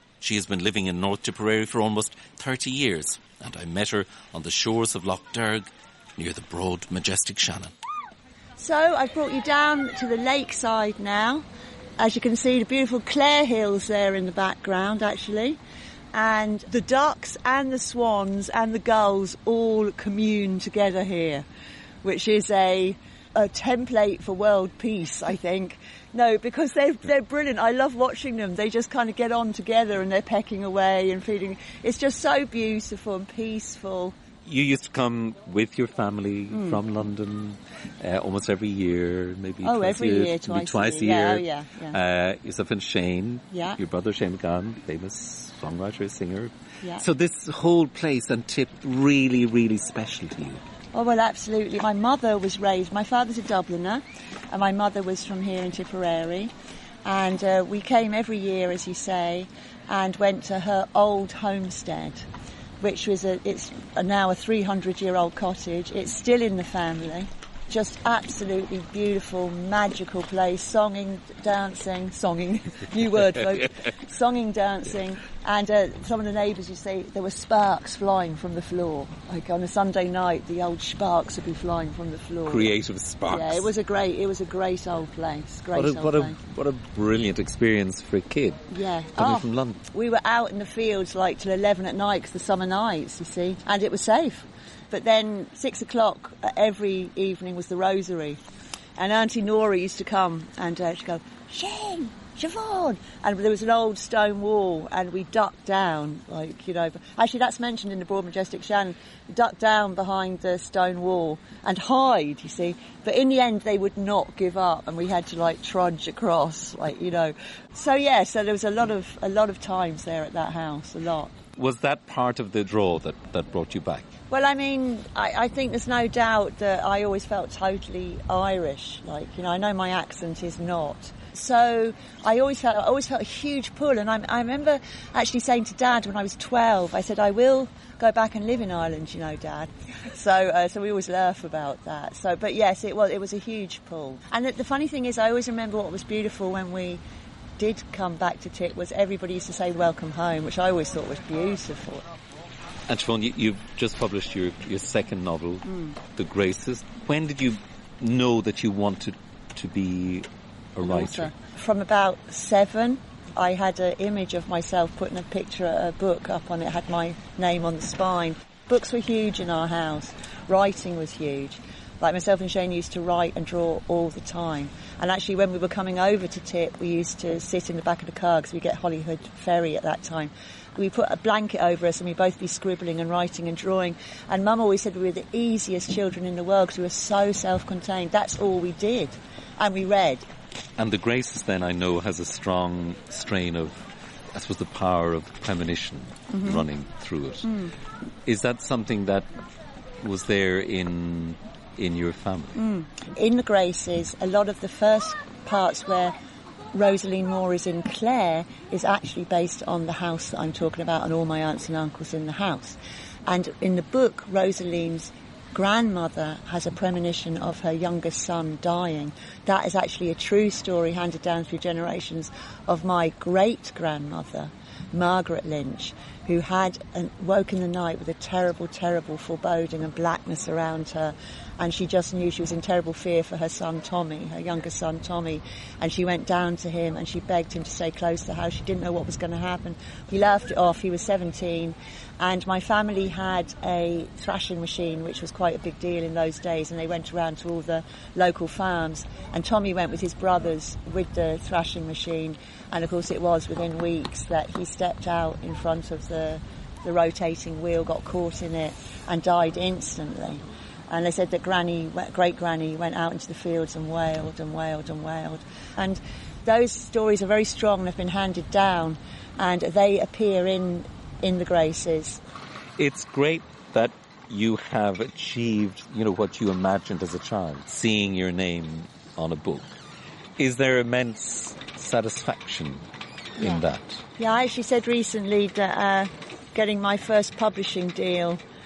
She has been living in North Tipperary for almost 30 years, and I met her on the shores of Lough Derg near the broad, majestic Shannon. So I've brought you down to the lakeside now. As you can see, the beautiful Clare Hills there in the background, actually and the ducks and the swans and the gulls all commune together here, which is a, a template for world peace, I think. No, because they're, they're brilliant. I love watching them. They just kind of get on together and they're pecking away and feeding. It's just so beautiful and peaceful. You used to come with your family mm. from London uh, almost every year, maybe oh, twice every a year, year, twice, twice a year. Yeah, oh, yeah, yeah. Uh, yourself and Shane, yeah. your brother Shane MacGowan, famous songwriter, singer. Yeah. So this whole place and Tip really, really special to you. Oh well, absolutely. My mother was raised. My father's a Dubliner, and my mother was from here in Tipperary, and uh, we came every year, as you say, and went to her old homestead, which was a. It's now a 300 year old cottage. It's still in the family just absolutely beautiful, magical place, songing, dancing, songing, new word folks, songing, dancing, and uh, some of the neighbours you see, there were sparks flying from the floor. Like on a Sunday night, the old sparks would be flying from the floor. Creative sparks. Yeah, it was a great, it was a great old place. Great what a, old what place. a what a brilliant experience for a kid. Yeah, coming oh, from London. We were out in the fields like till eleven at night, cause the summer nights, you see, and it was safe. But then six o'clock every evening was the rosary. And Auntie Nora used to come and uh, she'd go, Shane, Siobhan! And there was an old stone wall and we ducked down, like, you know, actually that's mentioned in the Broad Majestic Shannon, ducked down behind the stone wall and hide, you see. But in the end they would not give up and we had to like trudge across, like, you know. So yeah, so there was a lot of, a lot of times there at that house, a lot. Was that part of the draw that, that brought you back? Well, I mean, I, I, think there's no doubt that I always felt totally Irish. Like, you know, I know my accent is not. So I always felt, I always felt a huge pull. And I, I remember actually saying to Dad when I was 12, I said, I will go back and live in Ireland, you know, Dad. So, uh, so we always laugh about that. So, but yes, it was, it was a huge pull. And the, the funny thing is, I always remember what was beautiful when we did come back to Tip was everybody used to say welcome home, which I always thought was beautiful. And Siobhan, you, have just published your, your second novel, mm. The Graces. When did you know that you wanted to be a writer? From about seven. I had an image of myself putting a picture, of a book up on it, had my name on the spine. Books were huge in our house. Writing was huge. Like myself and Shane used to write and draw all the time. And actually, when we were coming over to Tip, we used to sit in the back of the car because we get Holyhead Ferry at that time we put a blanket over us and we'd both be scribbling and writing and drawing. And Mum always said we were the easiest children in the world because we were so self-contained. That's all we did. And we read. And the Graces then, I know, has a strong strain of, I suppose, the power of premonition mm-hmm. running through it. Mm. Is that something that was there in in your family? Mm. In the Graces, a lot of the first parts where Rosaleen Moore is in Clare is actually based on the house that I'm talking about and all my aunts and uncles in the house. And in the book, Rosaleen's grandmother has a premonition of her youngest son dying. That is actually a true story handed down through generations of my great grandmother, Margaret Lynch, who had woke in the night with a terrible, terrible foreboding and blackness around her and she just knew she was in terrible fear for her son Tommy, her younger son Tommy, and she went down to him and she begged him to stay close to the house. She didn't know what was going to happen. He laughed it off. He was 17, and my family had a thrashing machine, which was quite a big deal in those days, and they went around to all the local farms, and Tommy went with his brothers with the thrashing machine, and of course it was within weeks that he stepped out in front of the the rotating wheel, got caught in it, and died instantly. And they said that Granny, great Granny, went out into the fields and wailed and wailed and wailed. And those stories are very strong and have been handed down, and they appear in in the Graces. It's great that you have achieved, you know, what you imagined as a child, seeing your name on a book. Is there immense satisfaction yeah. in that? Yeah, I actually said recently that uh, getting my first publishing deal